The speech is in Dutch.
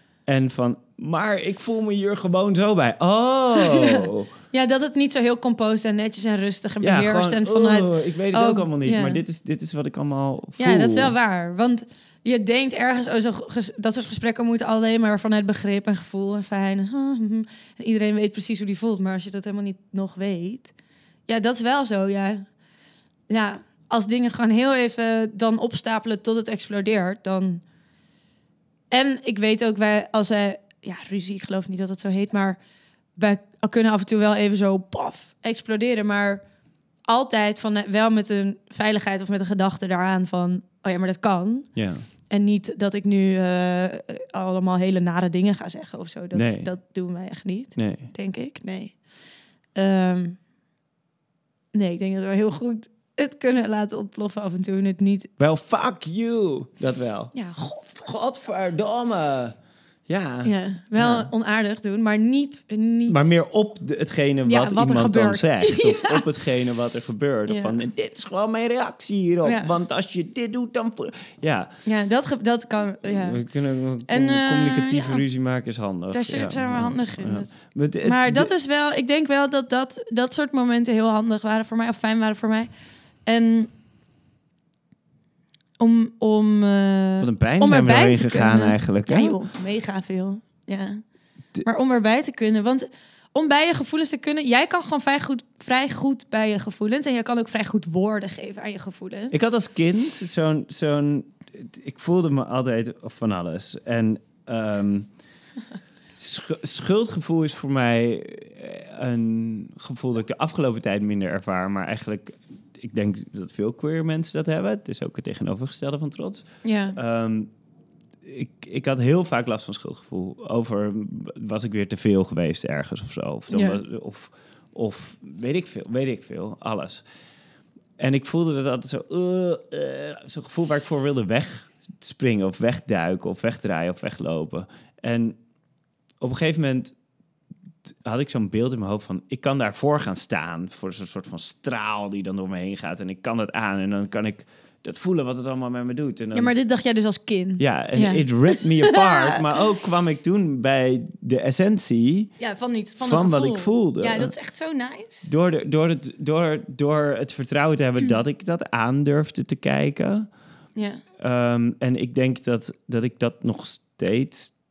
En van, maar ik voel me hier gewoon zo bij. Oh, ja, dat het niet zo heel composed en netjes en rustig en ja, beheerst en vanuit... oh, ik weet het oh, ook allemaal niet. ja. Maar dit is, dit is wat ik allemaal voel. Ja, dat is wel waar. Want je denkt ergens, oh, zo, dat soort gesprekken moeten alleen maar vanuit begrip en gevoel en fijn. En, ah, hm, hm. en iedereen weet precies hoe die voelt. Maar als je dat helemaal niet nog weet. Ja, dat is wel zo, ja. Ja, als dingen gewoon heel even dan opstapelen tot het explodeert, dan... En ik weet ook, wij, als wij... Ja, ruzie, ik geloof niet dat het zo heet, maar... Wij kunnen af en toe wel even zo, paf, exploderen. Maar altijd van, wel met een veiligheid of met een gedachte daaraan van... Oh ja, maar dat kan. Ja. En niet dat ik nu eh, allemaal hele nare dingen ga zeggen of zo. Dat, Nee. dat doen wij echt niet, Nee. denk ik. Nee. Ehm, nee, ik denk dat we heel goed het kunnen laten ontploffen af en toe. En het niet... Wel, fuck you. Dat wel. Ja, god, Godverdomme. Ja. ja wel Ja. onaardig doen, maar niet... niet Maar meer op de- hetgene wat, Ja, wat iemand dan zegt. Of op hetgene wat er gebeurt. Of van, dit is gewoon mijn reactie hierop. Want als je dit doet, dan... Ja, Ja, dat, dat kan... Ja. we kunnen En, eh, communicatieve ruzie maken is handig. Daar zijn we handig in. Maar, Maar dat is wel, ik denk wel dat, dat dat soort momenten heel handig waren voor mij, of fijn waren voor mij. En om, om, eh, Wat een pijn om zijn we erbij te gegaan kunnen. eigenlijk. ja, joh, mega veel. Ja. De- Maar om erbij te kunnen, want om bij je gevoelens te kunnen, jij kan gewoon vrij goed, vrij goed bij je gevoelens en jij kan ook vrij goed woorden geven aan je gevoelens. Ik had als kind zo'n... zo'n ik voelde me altijd van alles. En ehm, sch- schuldgevoel is voor mij eh, een gevoel dat ik de afgelopen tijd minder ervaar. Maar eigenlijk, ik denk dat veel queer mensen dat hebben. Het is ook het tegenovergestelde van trots. Ja. Ehm, ik, ik had heel vaak last van schuldgevoel. Over, was ik weer te veel geweest ergens of zo? Of, dan Ja. was, of, of weet ik veel, weet ik veel, alles. En ik voelde dat altijd zo... eh, Zo'n gevoel waar ik voor wilde wegspringen of wegduiken of wegdraaien of weglopen. En op een gegeven moment had ik zo'n beeld in mijn hoofd van... ik kan daarvoor gaan staan voor zo'n soort van straal die dan door me heen gaat. En ik kan dat aan en dan kan ik dat voelen wat het allemaal met me doet. En dan, Ja, maar dit dacht jij dus als kind. ja, en Ja. it ripped me apart. maar ook kwam ik toen bij de essentie Ja, van niet. Van, van, wat ik voelde. Ja, dat is echt zo nice. door, de, door, het, door, door het vertrouwen te hebben dat ik dat aandurfde te kijken. Ja. Ehm, en ik denk dat, dat ik dat nog steeds.